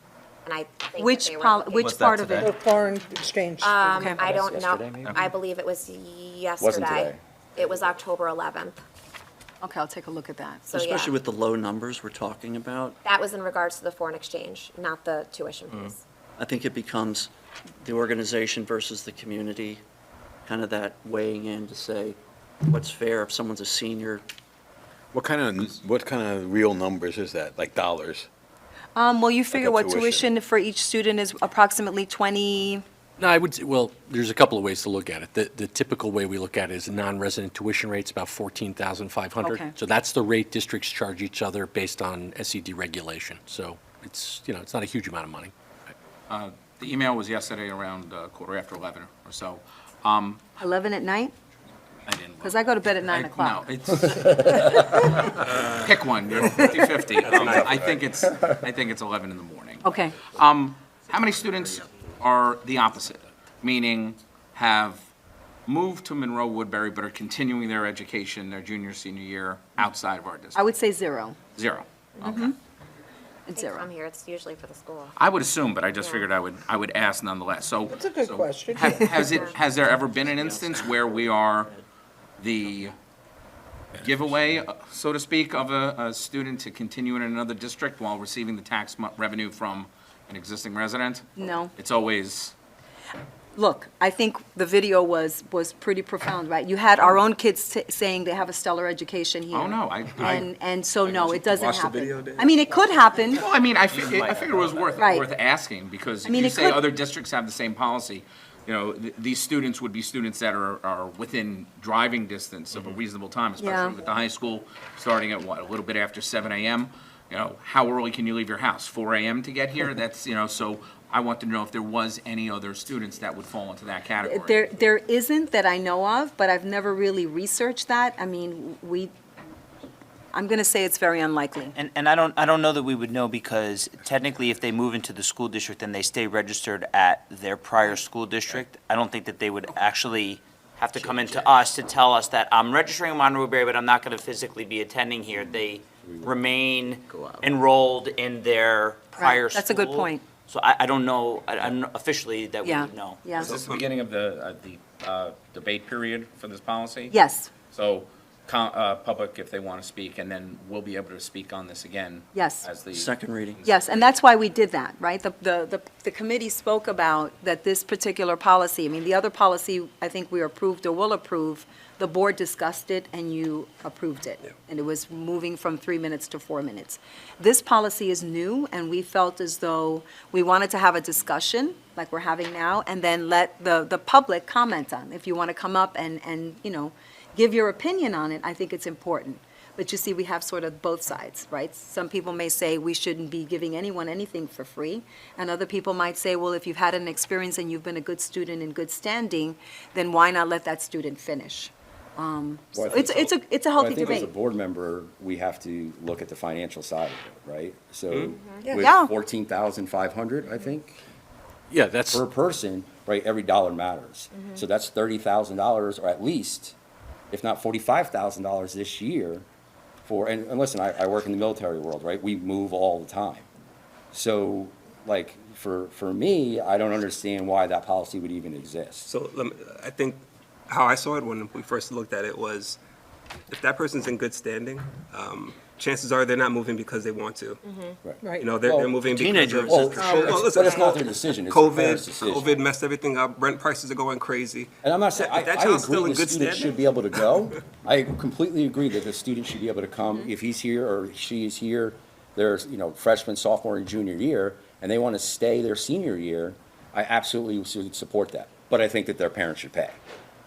And I think that Which, they were pol- looking- which What's that part of today? it? For foreign exchange. Um, okay. I don't Yesterday, know. maybe? I believe it was yesterday. today. It was October 11th. Okay, I'll take a look at that. So yeah, Especially with the low numbers we're talking about, that was in regards to the foreign exchange, not the tuition Mm. fees. I think it becomes the organization versus the community, kind of that weighing in to say, what's fair if someone's a senior? What kind of, what kind of real numbers is that, like dollars? Um, Well, you figure a what tuition. tuition for each student is approximately 20, No, I would, s- well, there's a couple of ways to look at it. The, the typical way we look at it is non-resident tuition rate's about fourteen thousand five hundred. Okay. So that's the rate districts charge each other based on SED regulation. So it's, you know, it's not a huge amount of money. The email was yesterday around uh, quarter after 11 or so. Um, 11 at night? I didn't. Because I go to bed at 9 I- o'clock. No, it's, uh, pick one, you're 50/50. Um, I think it's, I think it's 11 in the morning. Okay. How many students are the opposite, meaning have moved to Monroe Woodbury but are continuing their education, their junior, senior year outside of our I district? would Mm-hmm. say zero. Zero. It's They come zero. here, it's usually for the school. I would assume, but I just Yeah. figured I would, I would ask nonetheless, so. That's a good so question. ha- Has it, has there ever been an instance where we are the giveaway, uh, so to speak, of a, a student to continue in another district while receiving the tax mo- revenue from an existing resident? No. It's always, Look, I think the video was, was pretty profound, right? You had our own kids sa- saying they have a stellar education here. oh, no, I, I, And, and so, no, it doesn't Watch the happen. video, Dave. I mean, it could happen. well, I mean, I figured, I figured it was worth, Right. worth asking, because I if mean, you it say could- other districts have the same policy, you know, th- these students would be students that are, are within driving distance of a reasonable time, Yeah. especially with the high school, starting at what, a little bit after seven AM? You know, how early can you leave your house? Four AM to get here? That's, you know, so I want to know if there was any other students that would fall into that category. There, there isn't that I know of, but I've never really researched that. I mean, we, I'm going to say it's very unlikely. And, and I don't, I don't know that we would know because technically if they move into the school district and they stay registered at their prior school district, I don't think that they would actually have to come into us to tell us that I'm registering in Monterey Bay, but I'm not going to physically be attending here. They remain enrolled in their prior Right, school. that's a good point. So I, I don't know, I, I'm officially that we Yeah, would know. yeah. Is this the beginning of the, uh, the uh, debate period for this policy? Yes, So, com- uh, public, if they want to speak, and then we'll be able to speak on this again. Yes. As the. Second reading. yes, and that's why we did that, right? The, the, the- the committee spoke about that this particular policy, I mean, the other policy, I think we approved or will approve, the board discussed it and you approved it. And it was moving from three minutes to four minutes. This policy is new, and we felt as though we wanted to have a discussion, like we're having now, and then let the, the public comment on. If you want to come up and, and, you know, give your opinion on it, I think it's important. But you see, we have sort of both sides, right? Some people may say we shouldn't be giving anyone anything for free, and other people might say, well, if you've had an experience and you've been a good student in good standing, then why not let that student finish? Um, Well, I so think It's, it's a, it's a Well, healthy I think debate. as a board member, we have to look at the financial side of it, right? So Yeah. with fourteen thousand five hundred, I think, Yeah, that's, per person, right, every dollar matters. Mm-hmm. So that's thirty thousand dollars, or at least, if not forty-five thousand dollars this year for, and, and listen, I, I work in the military world, right? We move all the time. So, like, for, for me, I don't understand why that policy would even exist. So lem- I think how I saw it when we first looked at it was, if that person's in good standing, um, chances are they're not moving because they want to. You know, they're, they're moving because of. Teenagers. Well, Oh, it's- listen, but it's not their decision, it's the COVID, parents' decision. COVID messed everything up, rent prices are going crazy. And I'm not saying, I, If that I child's still agree in the good student standing- should be able to go. I completely agree that the student should be able to Mm-hmm. come, if he's here or she is here, there's, you know, freshman, sophomore, and junior year, and they want to stay their senior year, I absolutely should support that. But I think that their parents should pay.